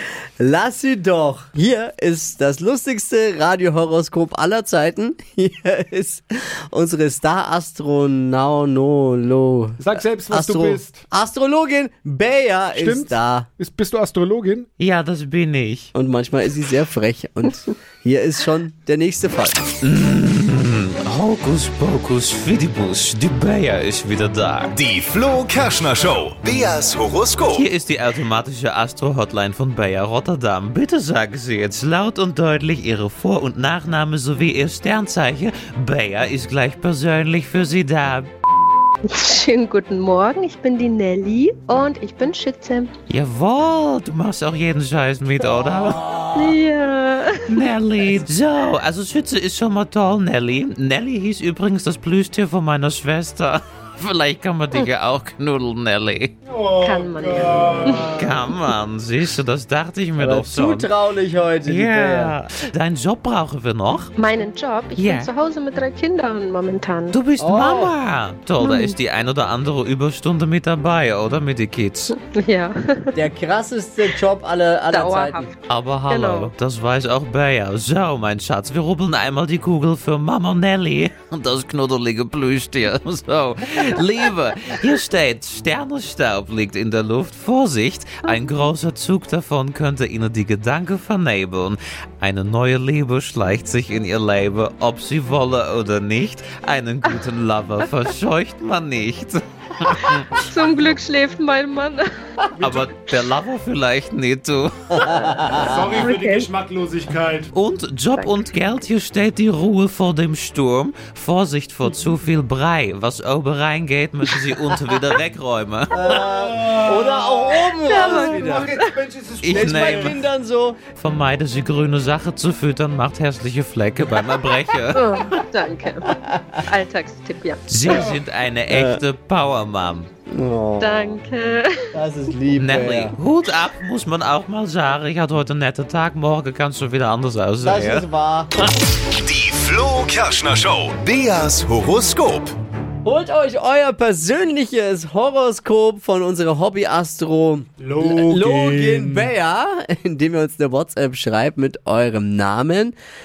Lass sie doch. Hier ist das lustigste Radiohoroskop aller Zeiten. Hier ist unsere Star-Astronaunologin. Sag selbst, was du bist. Astrologin Bea ist Stimmt's? da. Ist, bist du Astrologin? Ja, das bin ich. Und manchmal ist sie sehr frech. Und hier ist schon der nächste Fall. Hokus Pokus Fidibus, die Bayer ist wieder da. Die Flo Kerschner Show. Beas Horoskop. Hier ist die automatische Astro-Hotline von Bayer Rotterdam. Bitte sagen Sie jetzt laut und deutlich Ihre Vor- und Nachname sowie Ihr Sternzeichen. Bayer ist gleich persönlich für Sie da. Schönen guten Morgen, ich bin die Nelly und ich bin Schütze. Jawohl, du machst auch jeden Scheiß mit, oder? Ja. Nelly. So, also Schütze ist schon mal toll, Nelly. Nelly hieß übrigens das Plüschtier von meiner Schwester. Vielleicht kann man dich ja auch knuddeln, Nelly. Kann man ja. Kann man, siehst du, das dachte ich mir doch schon. Zutraulich heute, die Bea. Ja, deinen Job brauchen wir noch. Meinen Job, ich Ja. bin zu Hause mit drei Kindern momentan. Du bist Mama. Toll, da ist die ein oder andere Überstunde mit dabei, oder? Mit den Kids. Ja, Der krasseste Job aller, aller Zeiten. dauerhaft. Aber hallo, Genau. das weiß auch Bayer. So, mein Schatz, wir rubbeln einmal die Kugel für Mama Nelly und das knuddelige Plüschtier. So, Liebe, hier steht, Sternenstaub liegt in der Luft. Vorsicht, ein großer Zug davon könnte Ihnen die Gedanken vernebeln. Eine neue Liebe schleicht sich in Ihr Leben, ob Sie wolle oder nicht. Einen guten Lover verscheucht man nicht. Zum Glück schläft mein Mann. Aber der Lover vielleicht nicht, du. Sorry für die Geschmacklosigkeit. Und Job und Geld, hier steht die Ruhe vor dem Sturm. Vorsicht vor zu viel Brei. Was oben reingeht, müssen Sie unten wieder wegräumen. Oder auch oben raus wieder. Ich Wenn bei nehme, Kindern so. vermeide Sie grüne Sachen zu füttern, macht hässliche Flecke beim Erbrechen. Oh, danke. Alltagstipp, ja. Sie sind eine echte Powermom. Danke. Das ist lieb, Nelly, Bea. Hut ab, muss man auch mal sagen. Ich hatte heute einen netten Tag, morgen kannst du wieder anders Das aussehen. ist wahr. Die Flo Kerschner Show. Beas Horoskop. Holt euch euer persönliches Horoskop von unserer Hobby-Astro Login. Login Bayer, indem ihr uns eine WhatsApp schreibt mit eurem Namen,